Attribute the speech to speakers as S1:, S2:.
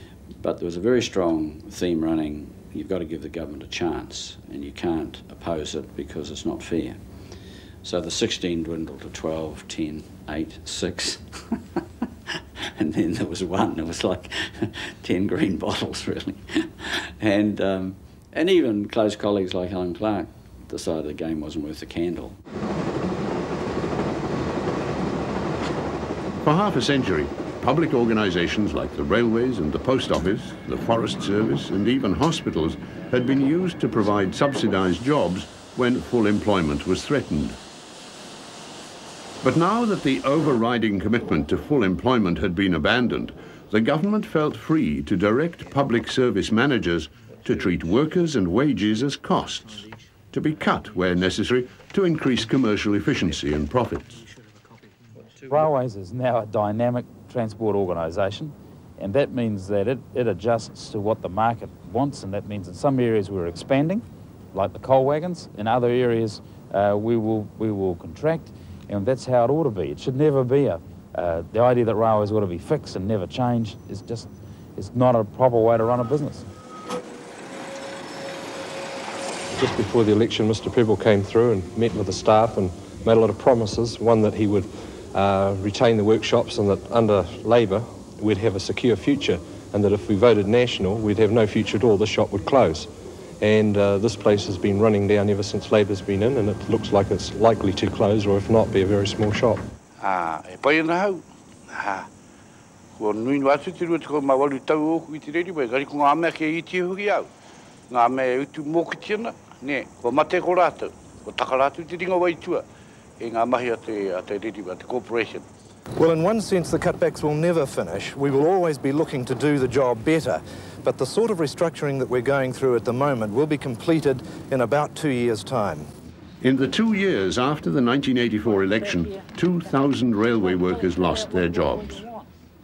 S1: But there was a very strong theme running you've got to give the government a chance, and you can't oppose it because it's not fair. So the 16 dwindled to 12, 10, 8, 6. and then there was one. It was like 10 green bottles, really. and, um, and even close colleagues like Helen Clark decided the game wasn't worth the candle.
S2: For half a century, public organisations like the railways and the post office, the forest service and even hospitals had been used to provide subsidised jobs when full employment was threatened. But now that the overriding commitment to full employment had been abandoned, the government felt free to direct public service managers to treat workers and wages as costs, to be cut where necessary to increase commercial efficiency and profits.
S3: Railways is now a dynamic transport organisation, and that means that it, it adjusts to what the market wants, and that means in some areas we're expanding, like the coal wagons. In other areas, uh, we, will, we will contract, and that's how it ought to be. It should never be a, uh, the idea that railways ought to be fixed and never change is just is not a proper way to run a business.
S4: Just before the election, Mr Prebble came through and met with the staff and made a lot of promises. One that he would uh, retain the workshops and that under Labour we'd have a secure future and that if we voted National we'd have no future at all, the shop would close. And uh, this place has been running down ever since Labour's been in and it looks like it's likely to close or if not be a very small shop.
S5: Ah, e pai ana hau. Ha. Ko nui no atu te rua te ko mawalu tau o i te reri, wai gari ko ngā mea ke i te hui au. Ngā mea utu mōkiti ana, ne, ko mate ko rātou, ko takarātou te ringa wai tua.
S6: Well, in one sense, the cutbacks will never finish. We will always be looking to do the job better. But the sort of restructuring that we're going through at the moment will be completed in about two years' time.
S2: In the two years after the 1984 election, 2,000 railway workers lost their jobs.